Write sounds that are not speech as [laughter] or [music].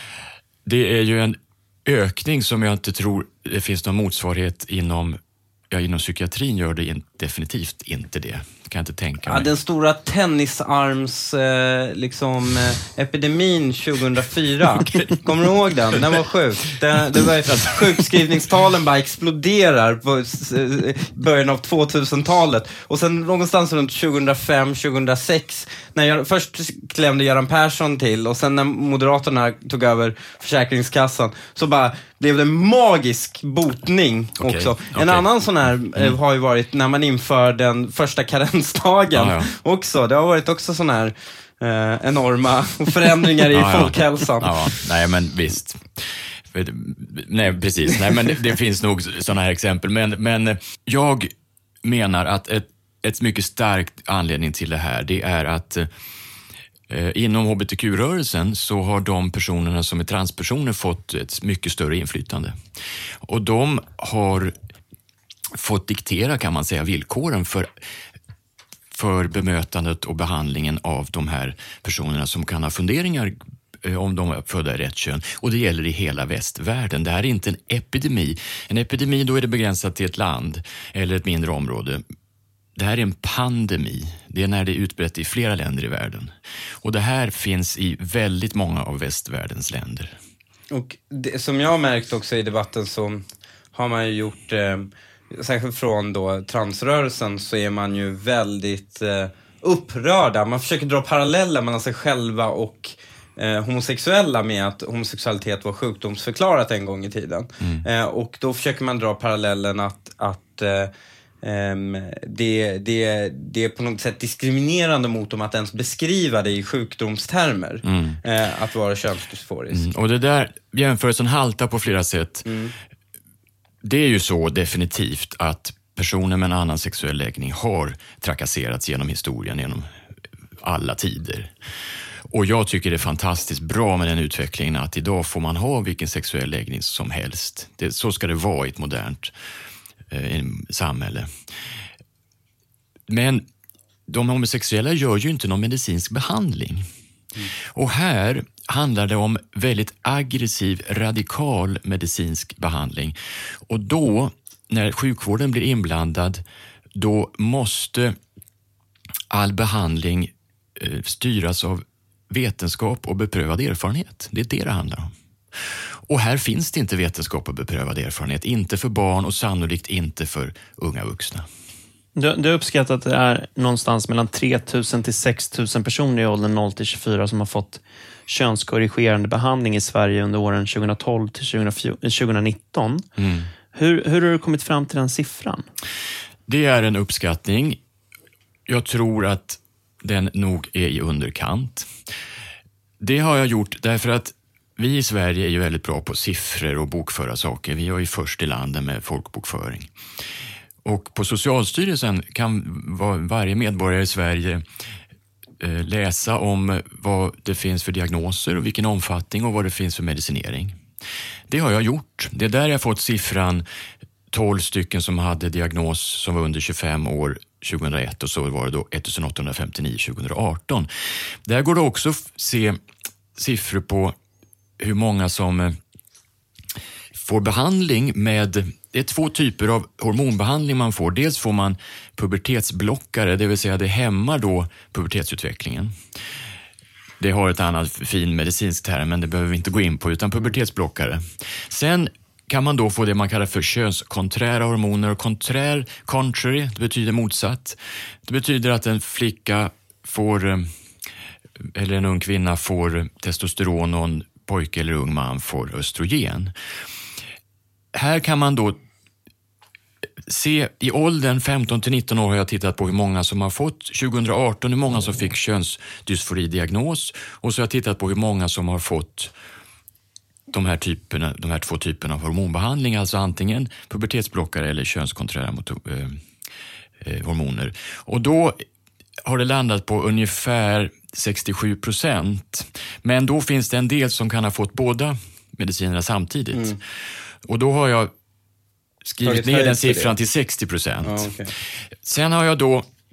Det är ju en ökning som jag inte tror det finns någon motsvarighet inom, ja, inom psykiatrin gör det in, definitivt inte det. Kan jag inte tänka Ja, mig. den stora tennisarms eh, liksom, eh, epidemin 2004. [laughs] Kommer du ihåg den? Den var sjuk. Den, det var, sjukskrivningstalen bara exploderar på början av 2000-talet. Och sen någonstans runt 2005-2006, när jag, först klämde Göran Persson till och sen när Moderaterna tog över Försäkringskassan, så bara blev det magisk botning Okej, också. En. Mm. annan sån här eh, har ju varit när man inför den första karensdagen Ja, ja. också. Det har varit också sån här eh, enorma förändringar i Ja, ja. folkhälsan. Ja, nej men visst. Nej, precis. Nej, men det, det finns nog sådana här exempel. Men, men jag menar att ett, ett mycket starkt anledning till det här, det är att eh, inom hbtq-rörelsen så har de personerna som är transpersoner fått ett mycket större inflytande. Och de har fått diktera, kan man säga, villkoren för för bemötandet och behandlingen av de här personerna som kan ha funderingar eh, om de är födda i rätt kön. Och det gäller i hela västvärlden. Det här är inte en epidemi. En epidemi, då är det begränsat till ett land eller ett mindre område. Det här är en pandemi. Det är när det är utbrett i flera länder i världen. Och det här finns i väldigt många av västvärldens länder. Och det, som jag har märkt också i debatten så har man ju gjort eh, särskilt från då transrörelsen så är man ju väldigt eh, upprörda. Man försöker dra paralleller mellan sig själva och eh, homosexuella med att homosexualitet var sjukdomsförklarat en gång i tiden. Mm. Eh, och då försöker man dra parallellen att, att Um, det, det, det är på något sätt diskriminerande mot dem att ens beskriva det i sjukdomstermer. Mm. Uh, att vara könsdysforisk. Mm. Och det där jämförelsen haltar på flera sätt. Mm det är ju så definitivt att personer med en annan sexuell läggning har trakasserats genom historien, genom alla tider. Och jag tycker det är fantastiskt bra med den utvecklingen att idag får man ha vilken sexuell läggning som helst. Det, så ska det vara i ett modernt eh, samhälle. Men de homosexuella gör ju inte någon medicinsk behandling. Mm. Och här handlar det om väldigt aggressiv, radikal medicinsk behandling. Och då, när sjukvården blir inblandad, då måste all behandling eh, styras av vetenskap och beprövad erfarenhet. Det är det det handlar om. Och här finns det inte vetenskap och beprövad erfarenhet. Inte för barn och sannolikt inte för unga vuxna. Du, du uppskattar att det är någonstans mellan 3 000 till 6 000 personer i åldern 0 till 24 som har fått könskorrigerande behandling i Sverige under åren 2012 till 2019. Mm. Hur, hur har du kommit fram till den siffran? Det är en uppskattning. Jag tror att den nog är i underkant. Det har jag gjort därför att vi i Sverige är ju väldigt bra på siffror och bokföra saker. Vi är ju först i landet med folkbokföring. Och på Socialstyrelsen kan varje medborgare i Sverige eh, läsa om vad det finns för diagnoser och vilken omfattning och vad det finns för medicinering. Det har jag gjort. Det är där jag fått siffran 12 stycken som hade diagnos som var under 25 år 2001 och så var det då 1859 2018. Där går det också att se siffror på hur många som eh, får behandling med det är två typer av hormonbehandling man får. Dels får man pubertetsblockare, det vill säga det hämmar då pubertetsutvecklingen. Det har ett annat fin medicinsk term, men det behöver vi inte gå in på, utan pubertetsblockare. Sen kan man då få det man kallar för könskonträra hormoner. Konträr, contrary, det betyder motsatt. Det betyder att en flicka får, eh, eller en ung kvinna får testosteron och en pojke eller ung man får östrogen. Här kan man då se i åldern 15 till 19 år har jag tittat på hur många som har fått 2018, hur många som fick könsdysfori-diagnos och så har jag tittat på hur många som har fått de här, typerna, de här två typerna av hormonbehandling, alltså antingen pubertetsblockare eller könskonträra mot, eh, eh, hormoner. Och då har det landat på ungefär 67 procent. Men då finns det en del som kan ha fått båda medicinerna samtidigt. Mm. Och då har jag skrivit ner den siffran till 60 procent. Ja, okay. Sen har jag då